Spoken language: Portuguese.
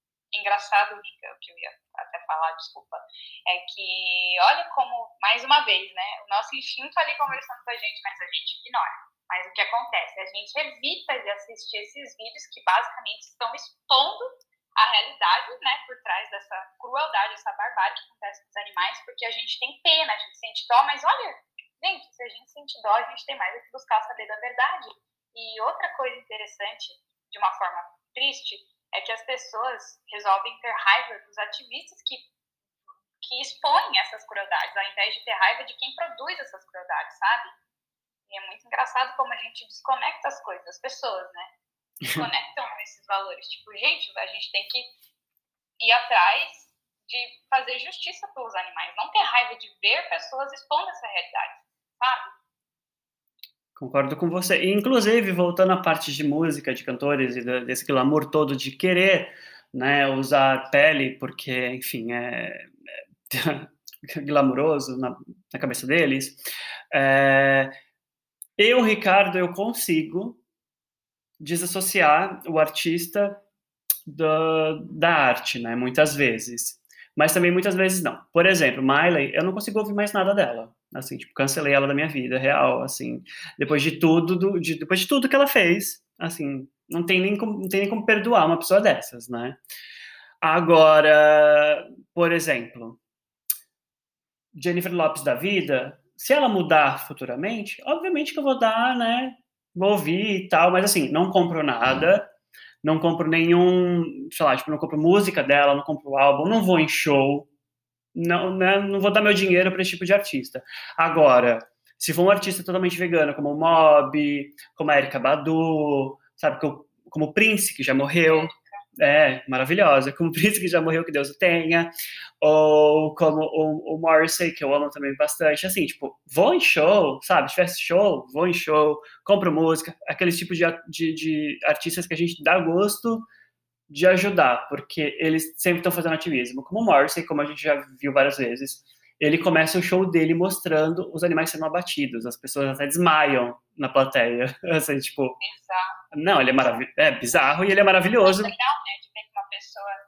Engraçado, Rica, o que eu ia até falar, desculpa, é que olha como, mais uma vez, né, o nosso instinto ali conversando com a gente, mas a gente ignora. Mas o que acontece? A gente evita de assistir esses vídeos que basicamente estão expondo a realidade, né, por trás dessa crueldade, essa barbárie que acontece com os animais, porque a gente tem pena, a gente sente dó, mas olha, gente, se a gente sente dó, a gente tem mais que buscar saber da verdade. E outra coisa interessante, de uma forma triste, é que as pessoas resolvem ter raiva dos ativistas que, que expõem essas crueldades, ao invés de ter raiva de quem produz essas crueldades, sabe? E é muito engraçado como a gente desconecta as coisas, as pessoas, né? Desconectam esses valores. Tipo, gente, a gente tem que ir atrás de fazer justiça pelos animais, não ter raiva de ver pessoas expondo essa realidade, sabe? Concordo com você. Inclusive, voltando à parte de música, de cantores e desse glamour todo de querer né, usar pele, porque, enfim, é, é glamuroso na, na, cabeça deles. É, eu, Ricardo, eu consigo desassociar o artista da, da arte, né? Muitas vezes. Mas também muitas vezes não. Por exemplo, Miley, eu não consigo ouvir mais nada dela. Assim, tipo, cancelei ela da minha vida, real, assim. Depois de tudo, do, de, depois de tudo que ela fez, assim, não tem nem como, não tem nem como perdoar uma pessoa dessas, né? Agora, por exemplo, Jennifer Lopes da vida, se ela mudar futuramente, obviamente que eu vou dar, né? Vou ouvir e tal, mas assim, não compro nada, não compro nenhum, sei lá, tipo, não compro música dela, não compro álbum, não vou em show, não, né, não vou dar meu dinheiro para esse tipo de artista. Agora, se for um artista totalmente vegano, como o Mob, como a Erika Badu, sabe, como Prince, que já morreu. É, maravilhosa. Como Prince, que já morreu, que Deus o tenha. Ou como o, o Morrissey, que eu amo também bastante. Assim, tipo, vou em show, sabe? Se tivesse show, vou em show, compro música. Aqueles tipos de, de, de artistas que a gente dá gosto de ajudar, porque eles sempre estão fazendo ativismo. Como o Morrissey, como a gente já viu várias vezes ele começa o show dele mostrando os animais sendo abatidos. As pessoas até desmaiam na plateia. Assim, tipo. Bizarro. Não, ele é maravilhoso. É bizarro e ele é maravilhoso. É legal, né? De ver uma pessoa